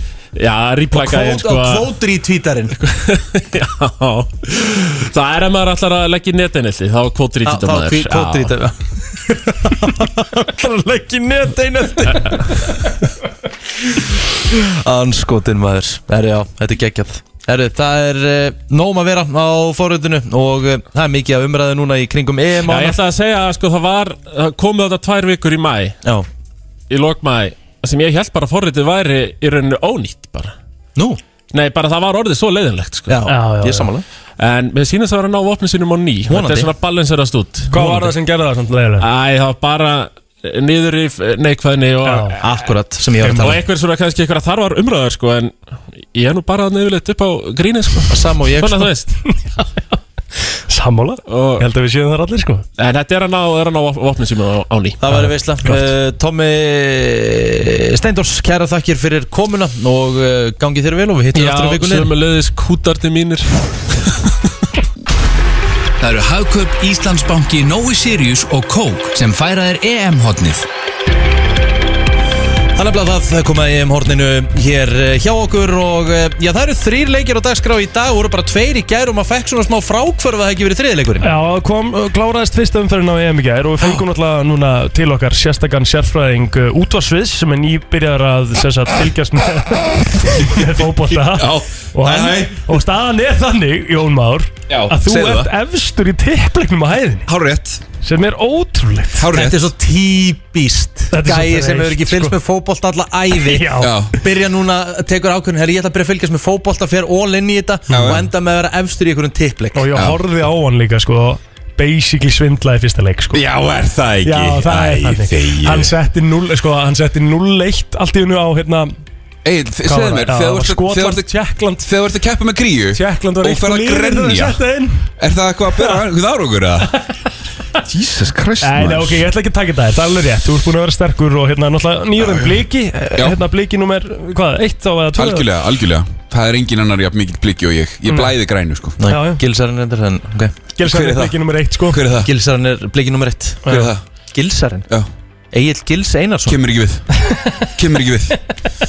já, reply gæðin sko og kvótur í tweetarinn Já Það er að maður ætlar að leggja í netinelli Þá kvotur í Já, títa þá maður kví- kvótur í Já. þetta Þannig legg í net einu eftir Anskotin maður Herri já, þetta er geggjað Herri, það er uh, nóm að vera á forröndinu og uh, það er mikið að umræða núna í kringum EM Já, og ég annað. ætla að segja að sko, það var það komu þetta tvær vikur í mæ Já, í lok mæ sem ég held bara að forritið væri í rauninu ónýtt bara nú, Nei, bara það var orðið svo leiðinlegt sko. já, já, ég já. er sammála En mér sýnast að vera að ná vopnum sínum á ný Þetta Vonandi. er svona balanserast út Hvað var það sem gerði það svona leiðilega? Æ, það var bara eh, niður í eh, neikvæðni og, Já. Akkurat sem ég var að og tala um. einhver svona kannski einhverja þarfar umræður sko, en ég er nú bara að nefnilegt upp á gríni sko. um. Sam og ég Þannig að þú veist Sammála? og, Ég held að við séum þar allir, sko En þetta er að ná, er að ná vopnum sínum á, á ný Það væri veistla uh, Tommi Steindors, kæra þakkir fyrir komuna og uh, gangi þér vel og við hittum Já, aftur í vikunni sömulegðis kútardi mínir Það eru Hagkaup, Íslandsbanki, Nói Sirius og Kók sem færa þér EM-hotnið. Þannig að það komaði í horninu hér eh, hjá okkur og eh, já, það eru þrýr leikir á dagskrá í dag og voru bara tveir í gær og maður fekk svona smá frákvörf að það ekki verið þriðleikurinn. Já, kom, uh, kláraðist fyrsta umferðin á EM í gær og við fengum náttúrulega núna til okkar sérstakann sérfræðing uh, útvarsviðs sem er nýbyrjar að sess að fylgjast með, með fótbolta og, hann, og staðan er þannig, Jón Már Já, að þú segðu ert efstur í tippleiknum á hæðinni Hárétt sem er ótrúlegt Þetta er svo típist Þetta er svo gæi sem þreytt, hefur ekki fylgst sko. með fótbolta alla ævi. Já, Já, Byrja núna, tekur ákvörðin, herri ég ætla að byrja að fylgjast með fótbolta, fer all inn í þetta Já, já. og enda með að vera efstur í einhverjum tippleik. og ég horfði á hann líka sko basically svindlaði fyrsta leik sko. já er það ekki Já, það er þannig þegi Hann setti 0 sko, hann setti 0-1 allt í hennu á hérna Ey, þ- segðu var mér, það? Já, þegar þú ert að- þegar þú Skotland, ert að- Tékkland þegar þú ert að keppa með kríu Tjekkland var Og ferð að liðið þegar hann grenja. setti það inn. Er það eitthvað að bera einhvern árangur eða? Jesus Christ Nei, nei, maður. ok, ég ætla ekki að taka þetta Það er alveg rétt, þú ert búin að vera sterkur og hérna náttúrulega nýjörðum bliki Já. Hérna bliki nummer, hvað, eitt á eða tvö Algjörlega, algjörlega Það er engin annar jafn mikill blikki og ég Ég blæði grænu sko Nei, Já, já. Gilsarinn er þetta, en ok. Hver er Gilsarinn það? bliki nummer eitt, sko Hver er það? Gilsarinn er bleikið nummer eitt. Hver er það? Gilsarinn? Já. Egil Gils Einarsson. Kemur ekki við Kemur ekki við